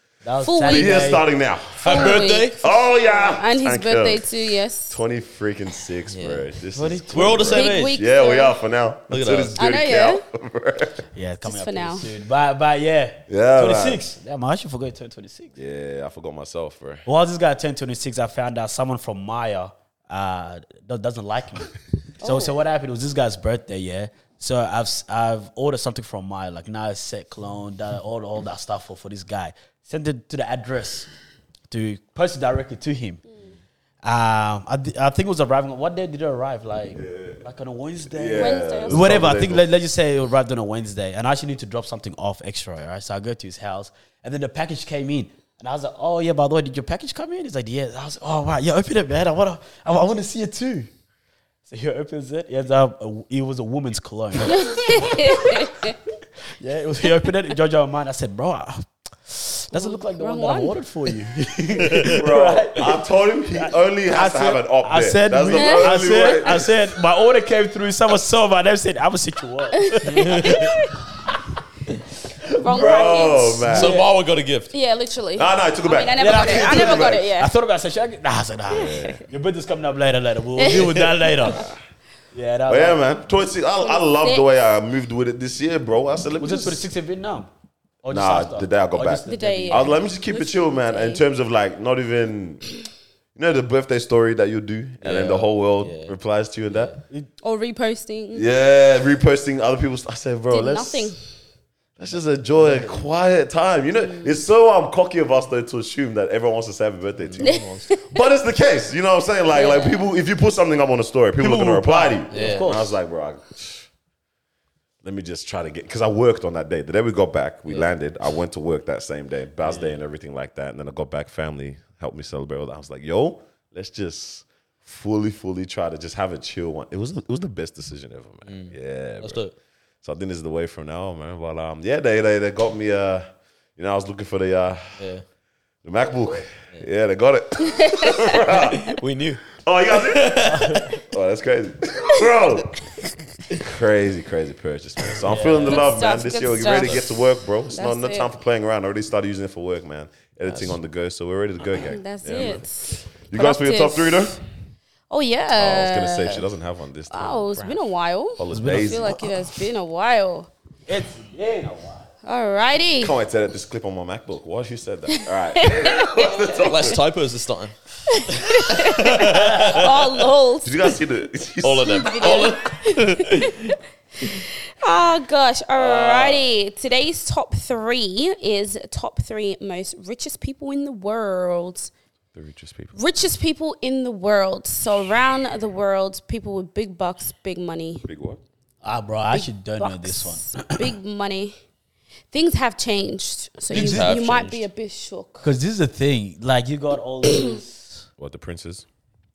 That was Full Saturday. the week. year's starting now. Happy Full birthday. week. Oh yeah, And his Thank you. birthday too. Yes. Twenty freaking six, bro. This What is is- We're all the same Big age. week. yeah, we so- are for now. Look at Until us. this I know, dirty yeah. cow, bruh. Yeah, coming up for pretty now. soon. But, but yeah. Yeah, 26. Damn, I actually forgot you turned 26. yeah, I forgot myself, bro. While this guy turned 26, I found out someone from Maya uh, do- doesn't like me. so, so what happened was this guy's birthday, yeah? So I've s- I've ordered something from Maya, like nice set clone, that, all, all that stuff for, for this guy. Sent it to the address to post it directly to him. Um, I, thi- I think it was arriving. What day did it arrive? Like, like on a Wednesday. Wednesday or Yeah. something. whatever. I think let, let's just say it arrived on a Wednesday, and I actually need to drop something off extra, right? So I go to his house, and then the package came in, and I was like, "Oh yeah, by the way, did your package come in?" He's like, "Yeah." I was like, "Oh wow, yeah, open it, man. I wanna, I, I wanna see it too." So he opens it. He ends up, a, it was a woman's cologne. yeah, it was. He opened it. Georgia on mine. I said, "Bro." I, doesn't look like the one Wrong that I one. ordered for you. Bro, I told him he only I has to have an op I there. said, That's we- the only I said, way. I said, my order came through. Someone saw my name said, I was sick you up. Wrong Bro, package. man. So Marwa got a gift. Yeah, literally. Nah, nah, I took it I back. mean, I never got it. I never got it. I Yeah. thought about it. I said, should I get, nah, I said, nah. Your birthday's coming up later, later. We'll deal with that later. Yeah, that But was, yeah, man. Twenty six. I, I love the way I moved with it this year, bro. I said, let me was it just. 26 in Vietnam? Or just Nah, after? the day I got Or back. just The day. I Yeah. was like, let me just keep it chill, man. In terms of like not even, you know, the birthday story that you do, and then the whole world replies to you and that. or reposting. Yeah, reposting other people's. I said, bro, Did let's nothing. let's just enjoy a quiet time. You know, it's so um, cocky of us though to assume that everyone wants to say happy birthday to you, but it's the case. You know what I'm saying? Like, like people, if you put something up on a story, people, People are gonna will reply to you. Yeah. Of And course. I was like, bro. I, let me just try to get because I worked on that day. The day we got back, we landed. I went to work that same day, Baz Day and everything like that. And then I got back, family helped me celebrate. all that. I was like, yo, let's just fully, fully try to just have a chill one. It was it was the best decision ever, man. Mm. Yeah. That's bro. dope. So I think this is the way from now, on, man. But um, yeah, they they, they got me. Uh, you know, I was looking for the uh, Yeah. The MacBook. Yeah, they got it. We knew. Oh, you got it? oh, that's crazy. Bro. crazy, crazy purchase, man. So I'm feeling the Good love, stuff, man. This good year we're ready to stuff. get to work, bro. It's not That's no it. time for playing around. I already started using it for work, man. Editing on the go, so we're ready to go, gang. That's Yeah, man. it. You guys for your top three, though? Productive. Oh yeah. Oh, I was gonna say she doesn't have one this time. Wow, it's been a while. I Holidays. feel like it has been a while. It's been a while. Alrighty. Can't wait to edit this clip on my MacBook. Why she said that? All right. Less typos this time. Oh lol. Did you guys see the All of them. All of Oh gosh. Ah. Alrighty. Today's top three is top three most richest people in the world. the richest people? Richest people in the world. So around the world, people with big bucks, big money. Big what? Ah, bro, I actually don't know this one. one. big money. Things have changed, so Things you, have you might changed. be a bit shook. Because this is the thing. Like, you got all these. What the princes?